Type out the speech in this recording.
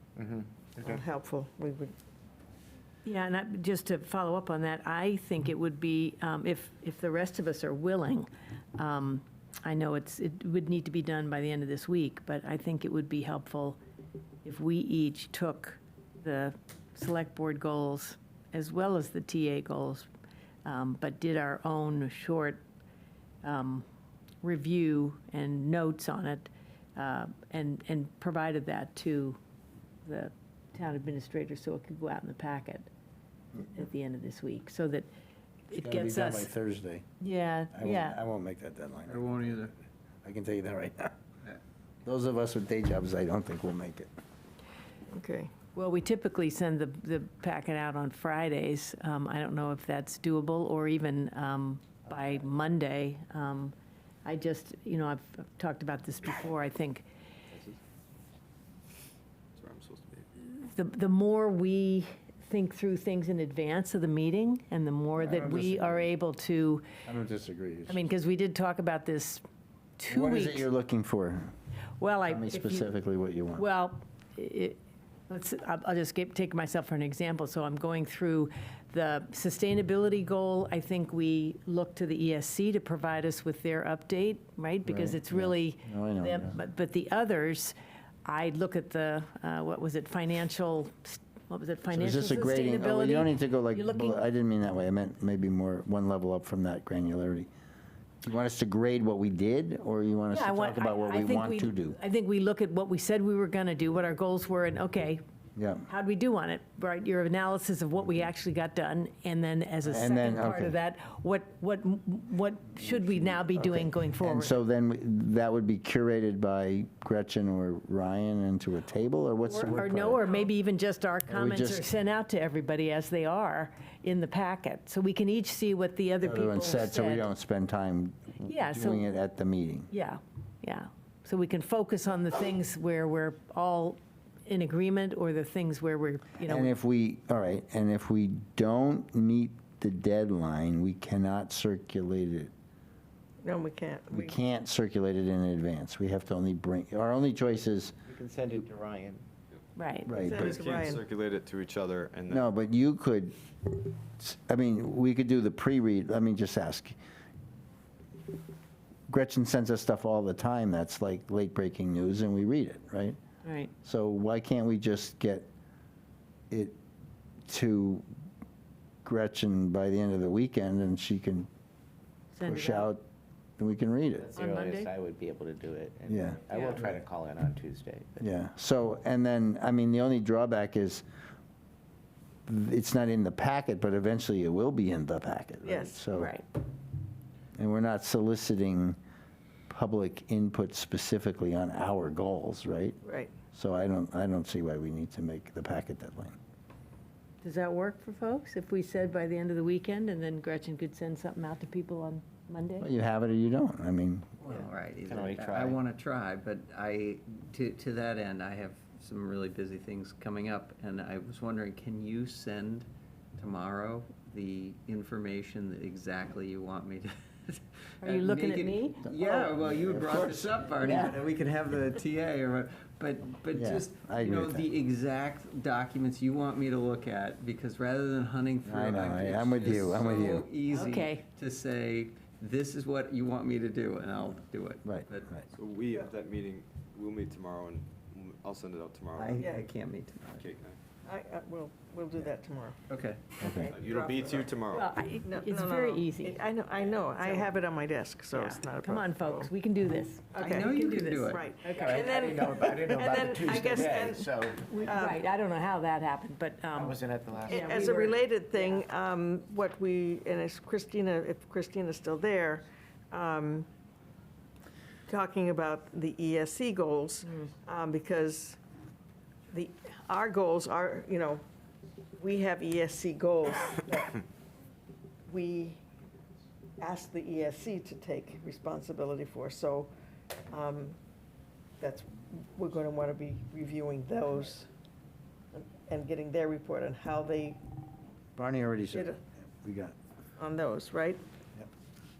Mm-hmm. uh, helpful. We would, Yeah, and I, just to follow up on that, I think it would be, um, if, if the rest of us are willing, um, I know it's, it would need to be done by the end of this week, but I think it would be helpful if we each took the select board goals as well as the TA goals, um, but did our own short, um, review and notes on it, uh, and, and provided that to the town administrator so it could go out in the packet at the end of this week, so that it gets us, It's gotta be done by Thursday. yeah, I won't- I yeah, won't make that deadline. I won't either. I can tell you that right now. Those of us with day jobs, I don't think will make it. okay. well, we typically send the, the packet out on Fridays, um, I don't know if that's doable, or even, um, by Monday, um, I just, you know, I've I've talked about this before, I think, That's where I'm supposed to be. the, the more we think through things in advance of the meeting, and the more I that don't we are disagree. able to, I don't disagree. It's I mean, because we did talk about this just- two What weeks. is it you're looking for? Well, I. Tell me if you- specifically what you want. Well, it, let's, I'll I'll just get, take myself for an example. So I'm going through the sustainability goal. I think we look to the ESC to provide us with their update, right? Because Right, it's yeah. really. No, I know, them- yeah. But, but the others, I look at the, uh, what was it, financial, s- what was it, So Is financial this a grading? Oh, You don't sustainability? need to go like, You're looking- bel- I didn't mean that way. I meant maybe more, one level up from that granularity. Do you want us to grade what we did, or you want us Yeah, to I talk want- I- about what I we think want to do? I think we look at what we said we were going to do, what our goals were, and okay, Yeah. how'd we do on it, right? Your analysis of what we actually got done, and then as a Mm-hmm. And then, second part okay. of that, what, what, what should we now be doing going And forward? so then we- that would be curated by Gretchen or Ryan into a table, or what's the Or word? or no, for it? or maybe even just our comments are just- sent out to everybody as they are in the packet, so we can each see what the other people Everyone said. said, so we don't spend time Yeah, so- doing it at the meeting. Yeah, yeah. So we can focus on the things where we're all in agreement, or the things where we're, you know. And if we, all right, and if we don't meet the deadline, we cannot circulate it. No, we can't. We can't circulate it in advance. We have to only bring, our only choice is, You can send it to Ryan. Right. right, Send but- it Guys to can't Ryan. circulate it to each other and then. no, but you could, s- I mean, we could do the pre-read, let me just ask. Gretchen sends us stuff all the time that's like late-breaking news, and we read it, right? Right. So why can't we just get it to Gretchen by the end of the weekend, and she can Send it push out, and we can read it. That's the On earliest Monday? I would be able to do it. and Yeah. I will Yeah. try to call in on Tuesday. but- Yeah, so, and then, I mean, the only drawback is it's not in the packet, but eventually it will be in the packet, right? Yes, So- Right. And we're not soliciting public input specifically on our goals, right? Right. So I don't, I don't see why we need to make the packet deadline. Does that work for folks? If we said by the end of the weekend, and then Gretchen could send something out to people on Monday? Well, You have it or you don't, I mean, Well, right. Can we I- try? I want to try, but I, to, to that end, I have some really busy things coming up, and I was wondering, can you send tomorrow the information that exactly you want me to? Are you Uh, looking make at it- me? Oh. Yeah, well, you Of brought this up, Barney, Yeah. and we could have the TA or, what- but, but Yeah, just, I you agree know, with the exact documents you want me to look at, because rather than hunting through. I know, I- it's I'm with just you, I'm with so you. Easy Okay. to say, this is what you want me to do, and I'll do it. right, But right. So we, at that meeting, we'll meet tomorrow and we'll- I'll send it out tomorrow. I, I can't meet tomorrow. Okay, I, I, we'll, we'll do that tomorrow. Okay. Okay. uh, It'll be to you tomorrow. Well, I- No, it's no, no, very no. easy. I know, I know. I So- have it on my desk, so Yeah. it's not a problem. Come on, folks, we can do this. I Okay. know We you do can this. do it. Right. Okay. All right, And I then- didn't know about, I didn't know and about then the I Tuesday guess day, then- so We- Um, Right, I don't know how that happened, but, I um, wasn't at the last. Yeah, As we a were- related thing, um, what we, and it's Christina, if Christina's still there, um, talking about the ESC goals, Hmm. um, because the, our goals are, you know, we have ESC goals that we ask the ESC to take responsibility for. So um, that's, we're going to want to be reviewing those and getting their report on how they Barney already said Did it. We got it. on those, right? Yep.